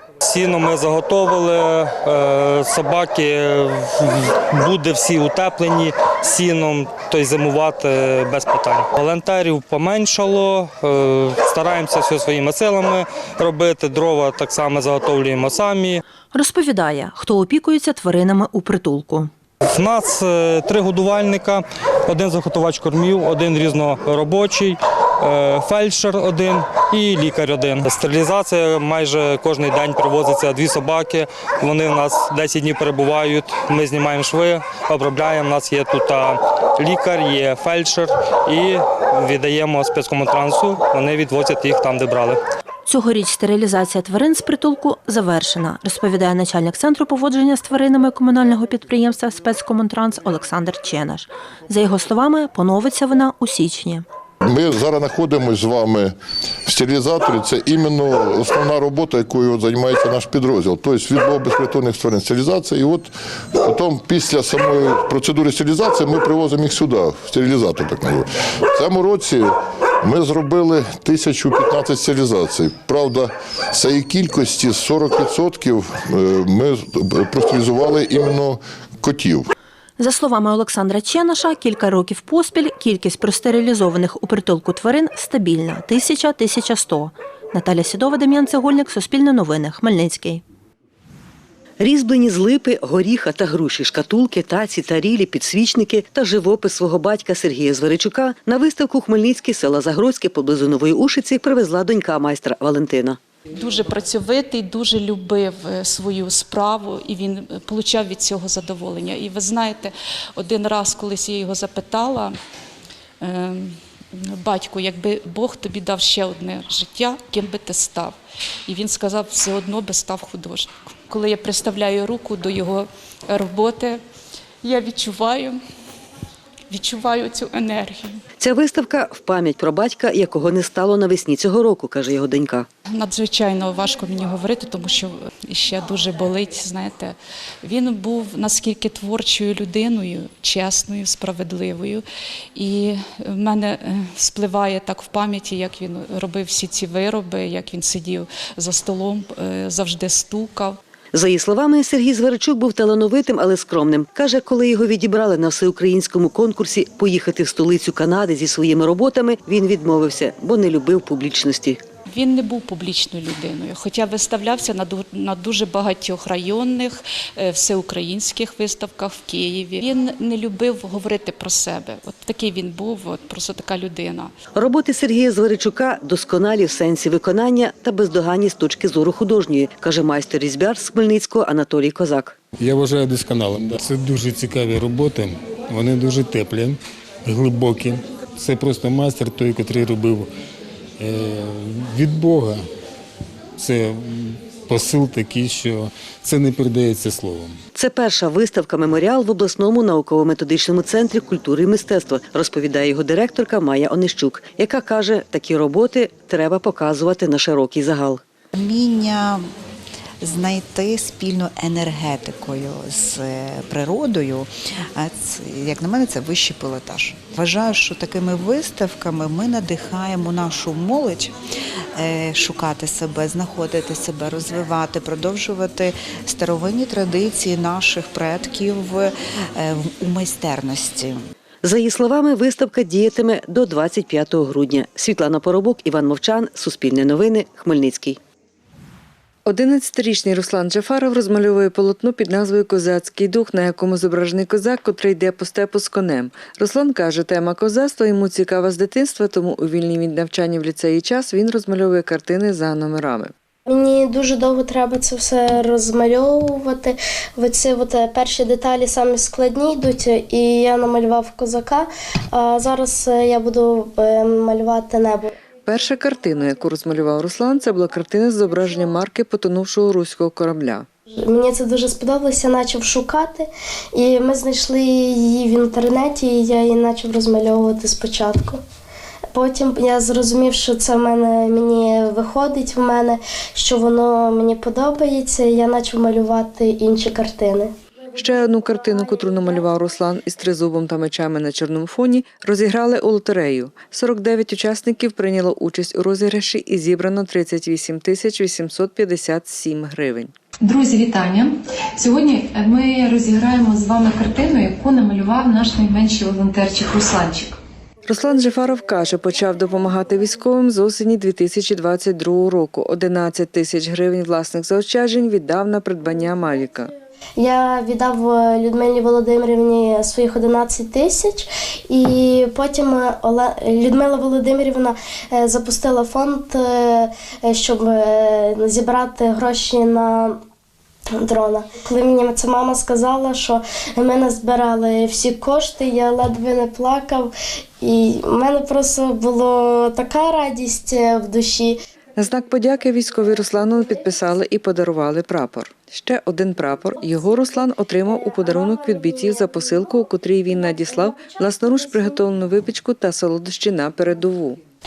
Сіно ми заготовили, е, собаки буде всі утеплені сіном, тобто зимувати без питань. Волонтерів поменшало, е, стараємося все своїми силами робити. Дрова так само заготовлюємо самі. Розповідає, хто опікується тваринами у притулку. В нас е, три годувальника, один заготувач кормів, один різноробочий, фельдшер один і лікар один. Стерилізація майже кожен день привозиться дві собаки. Вони в нас 10 днів перебувають. Ми знімаємо шви, обробляємо. У нас є тут лікар, є фельдшер і віддаємо спецкомунтрансу. Вони відвозять їх там, де брали. Цьогоріч стерилізація тварин з притулку завершена, розповідає начальник центру поводження з тваринами комунального підприємства спецкомунтранс Олександр Ченаш. За його словами, поновиться вона у січні. Ми зараз знаходимося з вами в стерилізаторі. Це іменно основна робота, якою займається наш підрозділ. Тобто відбор безпритульних тварин стерилізація. І от потім після самої процедури стерилізації ми привозимо їх сюди, в стерилізатор. Так називаємо. В цьому році ми зробили 1015 стерилізацій. Правда, цієї кількості 40% е, ми простерилізували іменно котів. За словами Олександра Ченаша, кілька років поспіль кількість простерилізованих у притулку тварин стабільна – 1000-1100. Наталя Сідова, Дем'ян Цегольник, Суспільне новини, Хмельницький. Різьблені з липи, горіха та груші, шкатулки, таці, тарілі, підсвічники та живопис свого батька Сергія Зверичука на виставку Хмельницький села Загрозьке поблизу Нової Ушиці привезла донька майстра Валентина. Дуже працьовитий, дуже любив е, свою справу, і він е, получав від цього задоволення. І ви знаєте, один раз, колись я його запитала, е, батьку, якби Бог тобі дав ще одне життя, ким би ти став? І він сказав, все одно би став художником. Коли я приставляю руку до його роботи, я відчуваю, відчуваю цю енергію. Ця виставка в пам'ять про батька, якого не стало навесні цього року, каже його донька. Надзвичайно важко мені говорити, тому що ще дуже болить. Знаєте, він був наскільки творчою людиною, чесною, справедливою. І в мене е, спливає так в пам'яті, як він робив всі ці вироби, як він сидів за столом, е, завжди стукав. За її словами, Сергій Зверичук був талановитим, але скромним. Каже, коли його відібрали на всеукраїнському конкурсі поїхати в столицю Канади зі своїми роботами, він відмовився, бо не любив публічності. Він не був публічною людиною, хоча виставлявся на ду- дуже багатьох районних е, всеукраїнських виставках в Києві. Він не любив говорити про себе. От такий він був, от просто така людина. Роботи Сергія Зверичука досконалі в сенсі виконання та бездоганні з точки зору художньої, каже майстер різьбяр з Хмельницького Анатолій Козак. Я вважаю досконалим. Це дуже цікаві роботи, вони дуже теплі, глибокі. Це просто майстер той, який робив від Бога. Це посил такий, що це не передається словом. Це перша виставка меморіал в обласному науково-методичному центрі культури і мистецтва, розповідає його директорка Майя Онищук, яка каже, такі роботи треба показувати на широкий загал. Вміння знайти спільну енергетикою з е, природою, як на мене, це вищий пілотаж. Вважаю, що такими виставками ми надихаємо нашу молодь е, шукати себе, знаходити себе, розвивати, продовжувати старовинні традиції наших предків е, у майстерності. За її словами, виставка діятиме до 25 грудня. Світлана Поробок, Іван Мовчан, Суспільне новини, Хмельницький. 11-річний Руслан Джафаров розмальовує полотно під назвою Козацький дух, на якому зображений козак, котрий йде по степу з конем. Руслан каже, тема козацтва йому цікава з дитинства, тому у вільний від навчання в ліцеї час він розмальовує картини за номерами. Мені дуже довго треба це все розмальовувати. Оці от е, перші деталі самі складні йдуть, і я намалював козака. А зараз е, я буду е, малювати небо. Перша картина, яку розмалював Руслан, це була картина з зображенням марки потонувшого руського корабля. Мені це дуже сподобалося, почав шукати, і ми знайшли її в інтернеті, і я її почав розмальовувати спочатку. Потім я зрозумів, що це в мене мені виходить в мене, що воно мені подобається, і я почав малювати інші картини. Ще одну картину, котру намалював Руслан із тризубом та мечами на чорному фоні, розіграли у лотерею. 49 учасників прийняло участь у розіграші і зібрано 38 тисяч 857 гривень. Друзі, вітання! Сьогодні ми розіграємо з вами картину, яку намалював наш найменший волонтерчик Русланчик. Руслан Жифаров каже, почав допомагати військовим з осені 2022 року. 11 тисяч гривень власних заощаджень віддав на придбання Мавіка. Я віддав е, Людмилі Володимирівні своїх 11 тисяч, і потім е, Людмила Володимирівна е, запустила фонд, щоб зібрати гроші на. Дрона. Коли мені це мама сказала, що ми назбирали всі кошти, я ледве не плакав, і в мене просто була така радість в душі. На знак подяки військові Руслану підписали і подарували прапор. Ще один прапор його Руслан отримав у подарунок від бійців за посилку, у котрій він надіслав власноруч приготовлену випічку та солодощі на передову.